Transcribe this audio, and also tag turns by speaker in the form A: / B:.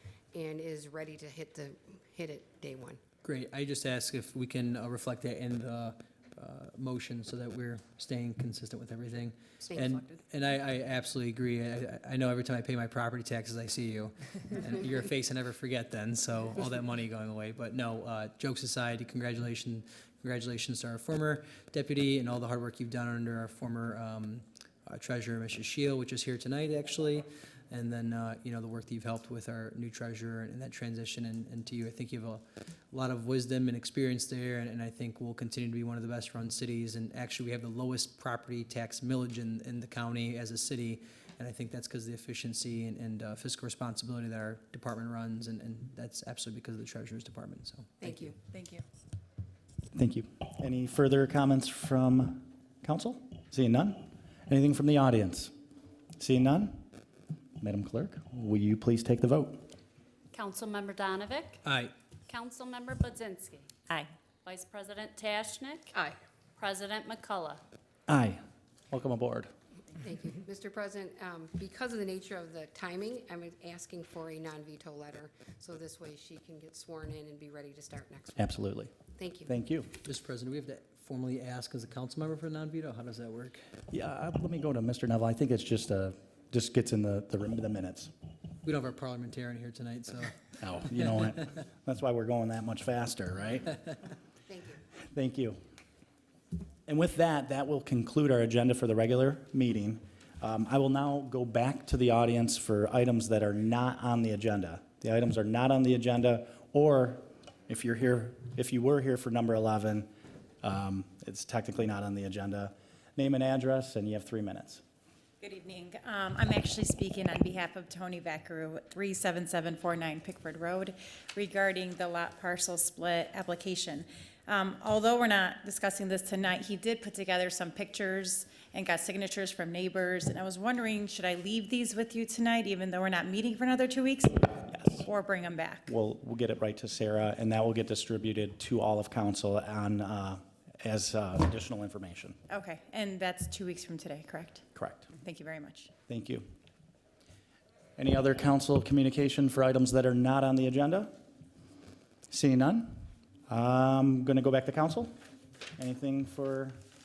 A: and is ready to hit the, hit it day one.
B: Great, I just ask if we can uh, reflect that in the uh, motion so that we're staying consistent with everything.
A: Staying
B: And-
A: reflected.
B: And I, I absolutely agree. I, I- I know every time I pay my property taxes, I see you. And your face I never forget then, so all that money going away. But no, uh, jokes aside, congratulations, congratulations to our former deputy and all the hard work you've done under our former um, uh, treasurer, Mrs. Shield, which is here tonight, actually. And then, uh, you know, the work that you've helped with our new treasurer and that transition and, and to you. I think you have a lot of wisdom and experience there, and, and I think we'll continue to be one of the best-run cities. And actually, we have the lowest property tax millage in, in the county as a city. And I think that's because of the efficiency and, and uh, fiscal responsibility that our department runs, and, and that's absolutely because of the treasurer's department, so.
A: Thank you.
C: Thank you.
D: Thank you. Any further comments from council? Seeing none? Anything from the audience? Seeing none? Madam Clerk, will you please take the vote?
E: Councilmember Donavick.
B: Aye.
E: Councilmember Budzinski. Aye. Vice President Tashnik.
A: Aye.
E: President McCullough.
D: Aye. Welcome aboard.
A: Thank you. Mr. President, um, because of the nature of the timing, I'm asking for a non-veto letter, so this way she can get sworn in and be ready to start next week.
D: Absolutely.
A: Thank you.
D: Thank you.
B: Mr. President, we have to formally ask as a council member for a non-veto? How does that work?
D: Yeah, uh, let me go to Mr. Neville. I think it's just, uh, just gets in the, the the minutes.
B: We don't have our parliamentarian here tonight, so.
D: Oh, you know what? That's why we're going that much faster, right?
A: Thank you.
D: Thank you. And with that, that will conclude our agenda for the regular meeting. Um, I will now go back to the audience for items that are not on the agenda. The items are not on the agenda, or if you're here, if you were here for number 11, um, it's technically not on the agenda. Name and address, and you have three minutes.
C: Good evening. Um, I'm actually speaking on behalf of Tony Vaccaru, 37749 Pickford Road, regarding the lot parcel split application. Um, Although we're not discussing this tonight, he did put together some pictures and got signatures from neighbors, and I was wondering, should I leave these with you tonight, even though we're not meeting for another two weeks? Yes. Or bring them back?
D: We'll, we'll get it right to Sarah, and that will get distributed to all of council on, uh, as uh, additional information.
C: Okay, and that's two weeks from today, correct?
D: Correct.
C: Thank you very much.
D: Thank you. Any other council communication for items that are not on the agenda? Seeing none, I'm going to go back to council. Anything for,